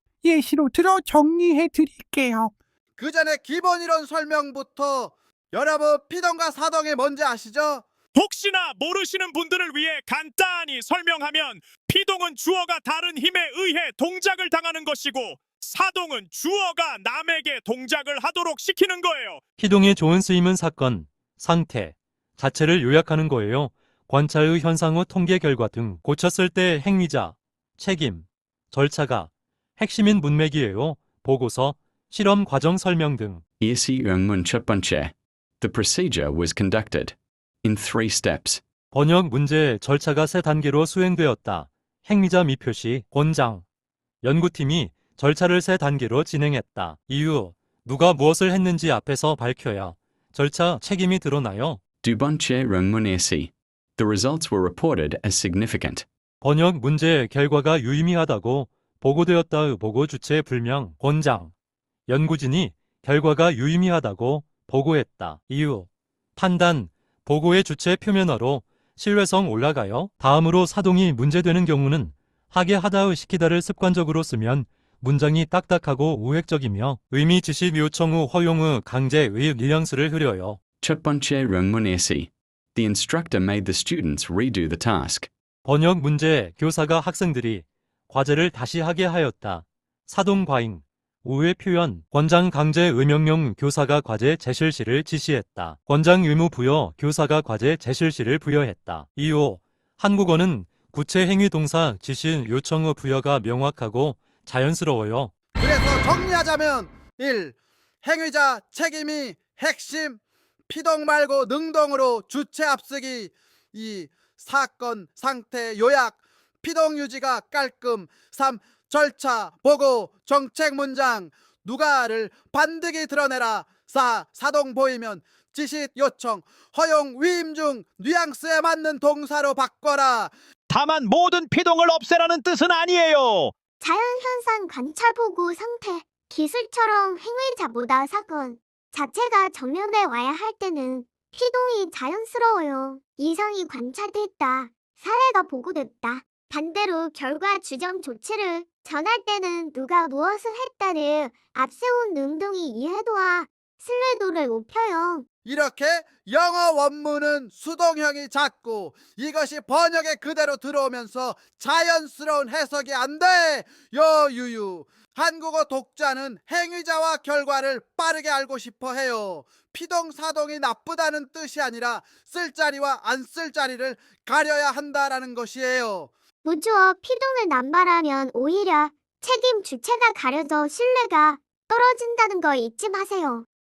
예시로 들어 정리해 드릴게요. 그 전에 기본 이론 설명부터 여러분 피동과 사동이 뭔지 아시죠? 혹시나 모르시는 분들을 위해 간단히 설명하면 피동은 주어가 다른 힘에 의해 동작을 당하는 것이고 사동은 주어가 남에게 동작을 하도록 시키는 거예요. 피동의 좋은 쓰임은 사건, 상태, 자체를 요약하는 거예요. 관찰의 현상 후 통계 결과 등 고쳤을 때 행위자, 책임, 절차가 핵심인 문맥이에요. 보고서, 실험 과정 설명 등. 일시응문 첫 번째. The procedure was conducted in three steps. 번역 문제 절차가 세 단계로 수행되었다. 행위자 미표시, 권장. 연구팀이 절차를 세 단계로 진행했다. 이유, 누가 무엇을 했는지 앞에서 밝혀야 절차 책임이 드러나요. 일시. The results were reported as significant. 번역 문제 결과가 유의미하다고 보고되었다의 보고 주체 불명, 권장. 연구진이 결과가 유의미하다고 보고했다. 이유. 판단, 보고의 주체 표면어로 신뢰성 올라가요. 다음으로 사동이 문제되는 경우는 하게 하다의 시키다를 습관적으로 쓰면 문장이 딱딱하고 우획적이며 의미 지시 요청 후 허용 후 강제의 뉘앙스를 흐려요. 첫 번째 응문 일시. The instructor made the students redo the task. 번역 문제 교사가 학생들이 과제를 다시 하게 하였다. 사동 과잉, 우회 표현, 권장 강제 의명령 교사가 과제 재실시를 지시했다. 권장 의무 부여 교사가 과제 재실시를 부여했다. 2호 한국어는 구체 행위 동사 지시 요청 후 부여가 명확하고 자연스러워요. 그래서 정리하자면 1. 행위자 책임이 핵심 피동 말고 능동으로 주체 앞서기 2. 사건 상태 요약 피동 유지가 깔끔 3. 절차 보고 정책 문장 누가를 반드기 드러내라 4. 사동 보이면 지시 요청 허용 위임 중 뉘앙스에 맞는 동사로 바꿔라 다만 모든 피동을 없애라는 뜻은 아니에요. 자연현상 관찰 보고 상태, 기술처럼 행위자보다 사건 자체가 정면에 와야 할 때는 피동이 자연스러워요. 이상이 관찰됐다. 사례가 보고됐다. 반대로 결과 주정 조치를 전할 때는 누가 무엇을 했다를 앞세운 능동이 이해도와 신뢰도를 높여요. 이렇게 영어 원문은 수동형이 작고 이것이 번역에 그대로 들어오면서 자연스러운 해석이 안 돼. 여유유. 한국어 독자는 행위자와 결과를 빠르게 알고 싶어 해요. 피동사동이 나쁘다는 뜻이 아니라 쓸 자리와 안 쓸 자리를 가려야 한다라는 것이에요. 무주어 피동을 남발하면 오히려 책임 주체가 가려져 신뢰가 떨어진다는 거 잊지 마세요.